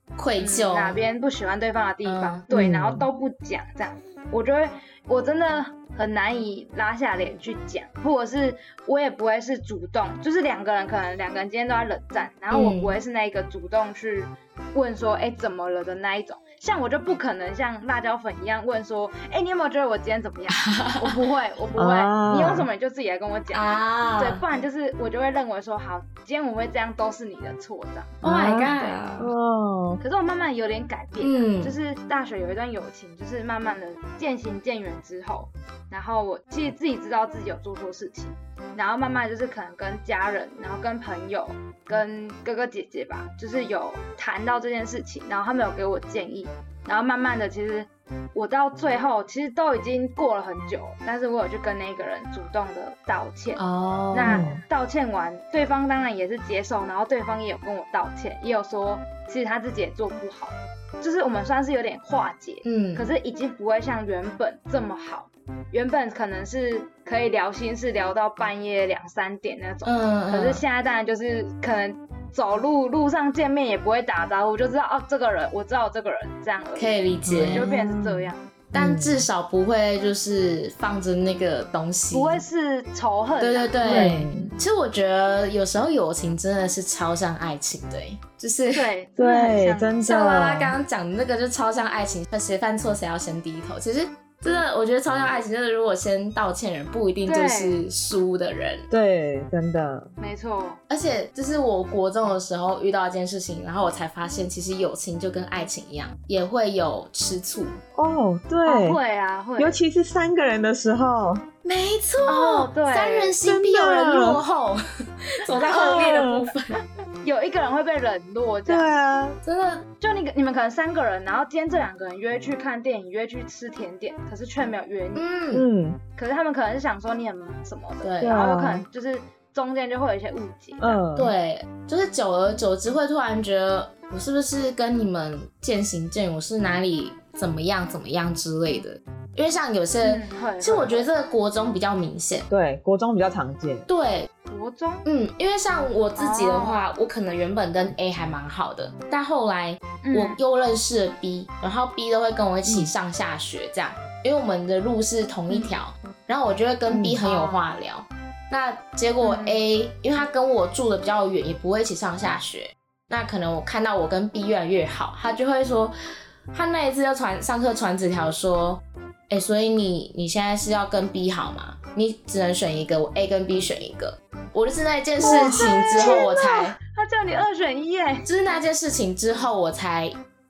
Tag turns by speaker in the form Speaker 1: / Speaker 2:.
Speaker 1: 愧疚、
Speaker 2: 嗯哪边不喜欢对方的地方，
Speaker 1: 嗯
Speaker 2: 对，
Speaker 3: 嗯
Speaker 2: 然后都不讲这样，我就会我真的很难以拉下脸去讲，或者是我也不会是主动，就是两个人可能两个人今天都在冷战，然后我
Speaker 1: 嗯
Speaker 2: 不会是那个主动去问说，哎、怎么了的那一种。像我就不可能像辣椒粉一样问说，哎、你有没有觉得我今天怎么样？ 我不会，我不会。
Speaker 3: 啊
Speaker 2: 你有什么你就自己来跟我讲。
Speaker 1: 啊，
Speaker 2: 对，不然就是我就会认为说，好，今天我会这样都是你的错这样。
Speaker 1: ，Oh my
Speaker 2: 啊
Speaker 1: god，
Speaker 3: 哦，
Speaker 2: 可是我慢慢有点改变，
Speaker 1: 嗯，
Speaker 2: 就是大学有一段友情，就是慢慢的渐行渐远之后，然后我其实自己知道自己有做错事情，然后慢慢就是可能跟家人，然后跟朋友，跟哥哥姐姐吧，就是有谈到这件事情，然后他们有给我建议，然后慢慢的其实我到最后其实都已经过了很久，但是我有去跟那个人主动的道歉。
Speaker 1: 哦，
Speaker 2: 那道歉完，对方当然也是接受，然后对方也有跟我道歉，也有说其实他自己也做不好，就是我们算是有点化解，
Speaker 1: 嗯，
Speaker 2: 可是已经不会像原本这么好。原本可能是可以聊心事聊到半夜两三点那种，
Speaker 1: 嗯，
Speaker 2: 可是现在当然就是可能走路路上见面也不会打招呼，就知道哦这个人，我知道这个人这样而已
Speaker 1: 可以理解，
Speaker 3: 嗯
Speaker 2: 就变成是这样，
Speaker 1: 但至少不会就是放着那个东西，
Speaker 2: 不会是仇恨啊、
Speaker 1: 对对对。
Speaker 3: 对
Speaker 1: 其实我觉得有时候友情真的是超像爱情的欸，就是
Speaker 2: 对
Speaker 3: 对，
Speaker 2: 真的很像
Speaker 3: 真
Speaker 1: 像拉拉刚
Speaker 3: 的，
Speaker 1: 刚讲的那个就超像爱情，谁犯错谁要先低头。其实真的，我觉得超像爱情，就是如果先道歉人不一定就是输的人。
Speaker 3: 对，真的，
Speaker 2: 没错，
Speaker 1: 而且就是我国中的时候遇到一件事情，然后我才发现，其实友情就跟爱情一样，也会有吃醋。
Speaker 3: 哦，
Speaker 2: 哦
Speaker 1: 欸
Speaker 3: 对，
Speaker 2: 会啊会，
Speaker 3: 尤其是三个人的时候，
Speaker 1: 没错，
Speaker 2: 哦对
Speaker 1: 三人行必有人落后，走在后面的部分，
Speaker 2: 有一个人会被冷落这
Speaker 3: 对
Speaker 2: 样。
Speaker 3: 啊，
Speaker 1: 真的
Speaker 2: 就你你们可能三个人，然后今天这两个人约去看电影，约去吃甜点，可是却没有约你。
Speaker 1: 嗯，
Speaker 3: 嗯
Speaker 2: 可是他们可能是想说你很忙什么的，
Speaker 1: 对
Speaker 2: 然后有可
Speaker 3: 啊
Speaker 2: 能就是中间就会有一些误解。
Speaker 3: 嗯，，
Speaker 1: 对，就是久而久之会突然觉得我是不是跟你们渐行渐远，我是哪里怎么样怎么样之类的。因为像有些
Speaker 2: 嗯
Speaker 1: 人，，
Speaker 2: 会。
Speaker 1: 其实我觉
Speaker 2: 得
Speaker 1: 得这个国中比较明显。
Speaker 3: 对，国中比较常见，
Speaker 1: 对，
Speaker 2: 国中
Speaker 1: 嗯，因为像我自己的话，我可能原本跟 A 还蛮好的，但后来我
Speaker 2: 嗯
Speaker 1: 又认识了 B，、然后 B 都会跟我一起上下学这样，因为我们的路是同一条，然后我就会跟 B
Speaker 3: 嗯
Speaker 1: 很有话聊。那结果
Speaker 2: 嗯
Speaker 1: A，、因为他跟我住的比较远，也不会一起上下学，那可能我看到我跟 B 越来越好，他就会说，他那一次就传上课传纸条说，哎、所以你你现在是要跟 B 好吗？你只能选一个，我 A 跟 B 选一个。我就是那件事情之后，我才
Speaker 2: 他叫你二选一耶，
Speaker 1: 就是那件事情之后，我才